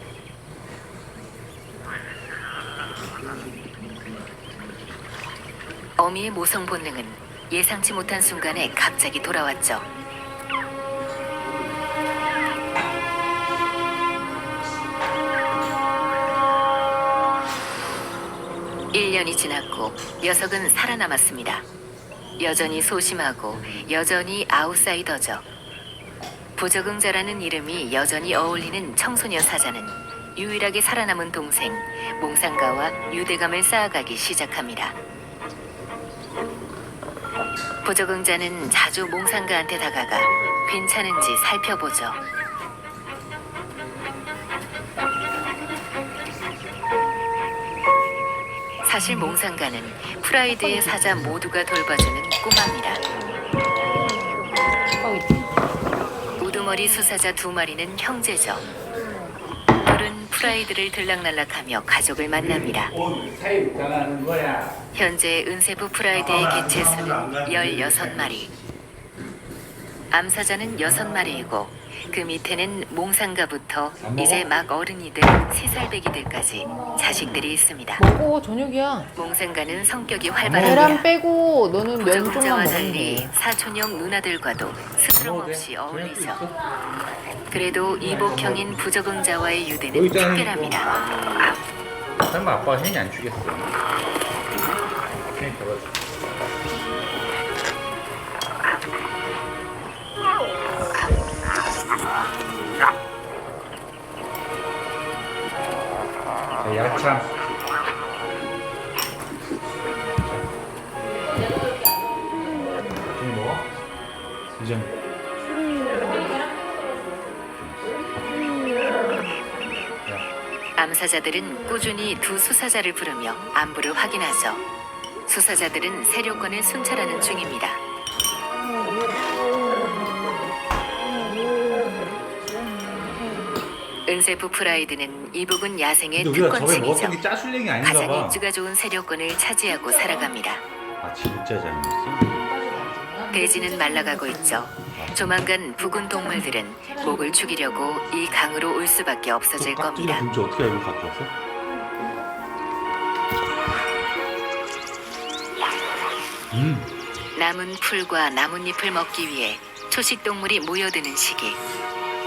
어미의 모성 본능은 예상치 못한 순간에 갑자기 돌아왔죠. 일년이 지났고 녀석은 살아남았습니다. 여전히 소심하고 여전히 아웃사이더죠. 부적응자라는 이름이 여전히 어울리는 청소년 사자는 유일하게 살아남은 동생 몽상가와 유대감을 쌓아가기 시작합니다. 부적응자는 자주 몽상가한테 다가가 괜찮은지 살펴보죠. 사실 몽상가는 프라이드의 사자 모두가 돌봐주는 꼬마입니다. 우두머리 수사자 두 마리는 형제죠. 프라이드를 들락날락하며 가족을 만납니다. 사이 당하는 거야. 현재 은세부 프라이드의 개체 수는 16마리. 암사자는 6마리이고 그 밑에는 몽상가부터 이제 막 어른이들 세살배기들까지 자식들이 있습니다. 먹어 저녁이야. 몽상가는 성격이 계란 활발합니다. 빼고 너는 면 좀만 먹으면 달리. 사촌형 누나들과도 스스럼 없이 어울리죠. 그래도 이복형인 부적응자와의 유대는 여기 있잖아, 특별합니다. 설마 아빠가 혜인이 안 주겠어? 자, 야참. 좀 먹어? 이정. 암사자들은 꾸준히 두 수사자를 부르며 안부를 확인하죠. 수사자들은 세력권을 순찰하는 중입니다. 은세프 프라이드는 이북은 야생의 근데 우리가 저번에 특권층이죠. 먹었던 게 짜술랭이 아닌가 가장 봐. 입지가 좋은 세력권을 차지하고 살아갑니다. 아 진짜 잘 먹었어? 대지는 말라가고 있죠. 조만간 부근 동물들은 목을 죽이려고 이 강으로 올 수밖에 없어질 겁니다. 깍두기랑 김치 어떻게 알고 갖고 왔어? 음, 남은 풀과 나뭇잎을 먹기 위해 초식 동물이 모여드는 시기.